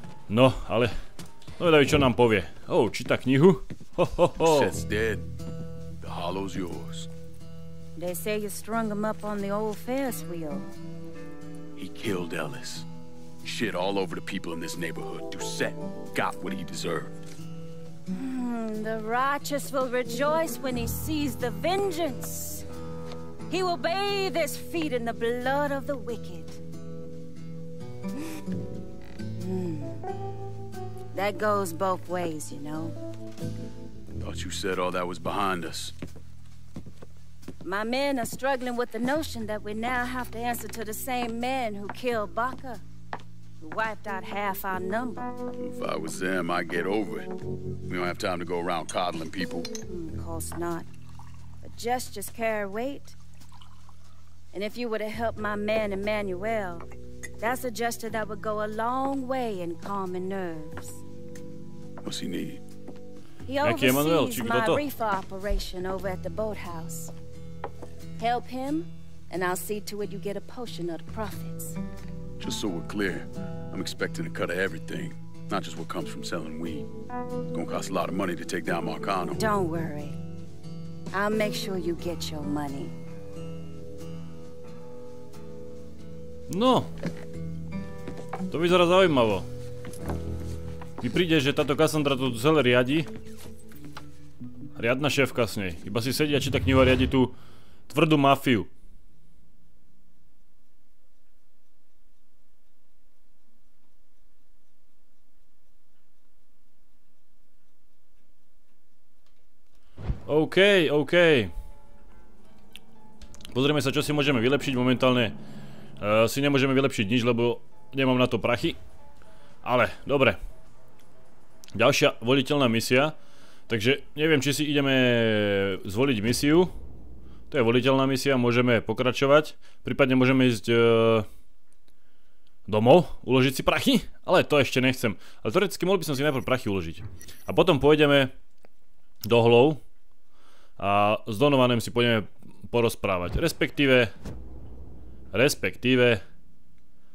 No, ale... No vedaví, čo nám povie. Oh, číta knihu. Ho, ho, ho. They say you strung him up on the old Ferris wheel. He killed Ellis. Shit all over the people in this neighborhood. Doucette got what he deserved. Hmm, the righteous will rejoice when he sees the vengeance. He will bathe his feet in the blood of the wicked. Hmm. That goes both ways, you know. Thought you said all that was behind us. My men are struggling with the notion that we now have to answer to the same men who killed Baka, who wiped out half our number. If I was them, I'd get over it. We don't have time to go around coddling people. Hmm, of course not. But gestures carry weight. And if you were to help my man Emmanuel, that's a gesture that would go a long way in calming nerves. What's he need? He Jaki Emanuel? oversees my to? reefer operation over at the boathouse. Help him, and I'll see to it you get a portion of the profits. Just so we're clear, I'm expecting a cut of everything, not just what comes from selling weed. It's gonna cost a lot of money to take down Marcano. Don't worry. I'll make sure you get your money. No. To vyzerá zaujímavo. Mi príde, že táto Cassandra to celé riadi. Riadna šéfka s nej. Iba si sedia, číta knihu a riadi tú tvrdú mafiu. OK, OK. Pozrieme sa, čo si môžeme vylepšiť momentálne. Uh, si nemôžeme vylepšiť nič, lebo nemám na to prachy. Ale, dobre. Ďalšia voliteľná misia. Takže neviem, či si ideme zvoliť misiu. To je voliteľná misia, môžeme pokračovať. Prípadne môžeme ísť uh, domov, uložiť si prachy. Ale to ešte nechcem. Ale teoreticky mohol by som si najprv prachy uložiť. A potom pôjdeme do hlov. A s Donovanem si pôjdeme porozprávať. Respektíve Respektíve...